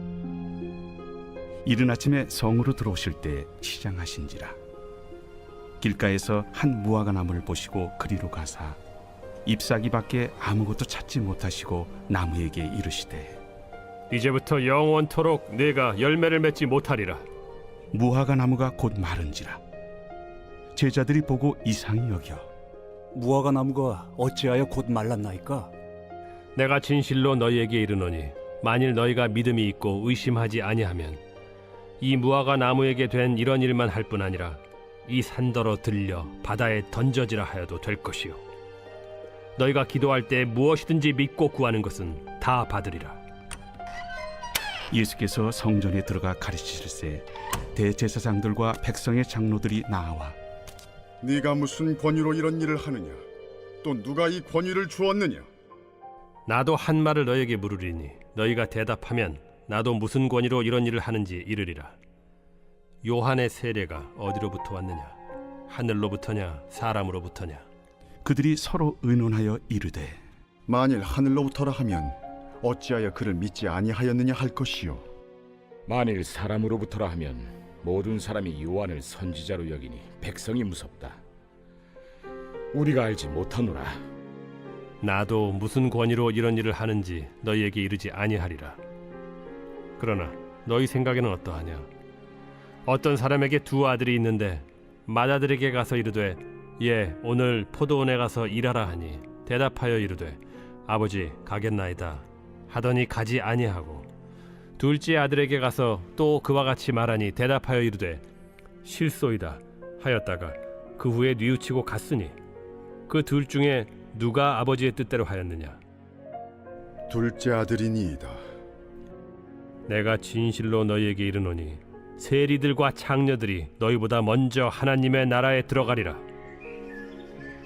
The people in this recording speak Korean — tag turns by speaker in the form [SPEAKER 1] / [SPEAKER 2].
[SPEAKER 1] 이른 아침에 성으로 들어오실 때 시장하신지라. 길가에서 한 무화과 나무를 보시고 그리로 가사 잎사귀 밖에 아무것도 찾지 못하시고 나무에게 이르시되
[SPEAKER 2] 이제부터 영원토록 내가 열매를 맺지 못하리라.
[SPEAKER 1] 무화과 나무가 곧 마른지라. 제자들이 보고 이상히 여겨
[SPEAKER 3] 무화과 나무가 어찌하여 곧 말랐나이까?
[SPEAKER 2] 내가 진실로 너희에게 이르노니 만일 너희가 믿음이 있고 의심하지 아니하면 이 무화과 나무에게 된 이런 일만 할 뿐 아니라 이 산더러 들려 바다에 던져지라 하여도 될 것이요 너희가 기도할 때 무엇이든지 믿고 구하는 것은 다 받으리라
[SPEAKER 1] 예수께서 성전에 들어가 가르치실세 대제사장들과 백성의 장로들이 나와
[SPEAKER 4] 네가 무슨 권위로 이런 일을 하느냐? 또 누가 이 권위를 주었느냐?
[SPEAKER 2] 나도 한 말을 너희에게 물으리니 너희가 대답하면 나도 무슨 권위로 이런 일을 하는지 이르리라. 요한의 세례가 어디로부터 왔느냐? 하늘로부터냐? 사람으로부터냐?
[SPEAKER 1] 그들이 서로 의논하여 이르되
[SPEAKER 4] 만일 하늘로부터라 하면 어찌하여 그를 믿지 아니하였느냐 할 것이요.
[SPEAKER 5] 만일 사람으로부터라 하면 모든 사람이 요한을 선지자로 여기니 백성이 무섭다. 우리가 알지 못하노라.
[SPEAKER 2] 나도 무슨 권위로 이런 일을 하는지 너희에게 이르지 아니하리라. 그러나 너희 생각에는 어떠하냐? 어떤 사람에게 두 아들이 있는데 맏아들에게 가서 이르되 예 오늘 포도원에 가서 일하라 하니 대답하여 이르되 아버지 가겠나이다 하더니 가지 아니하고 둘째 아들에게 가서 또 그와 같이 말하니 대답하여 이르되 실소이다 하였다가 그 후에 뉘우치고 갔으니 그 둘 중에 누가 아버지의 뜻대로 하였느냐
[SPEAKER 4] 둘째 아들이니이다.
[SPEAKER 2] 내가 진실로 너희에게 이르노니 세리들과 창녀들이 너희보다 먼저 하나님의 나라에 들어가리라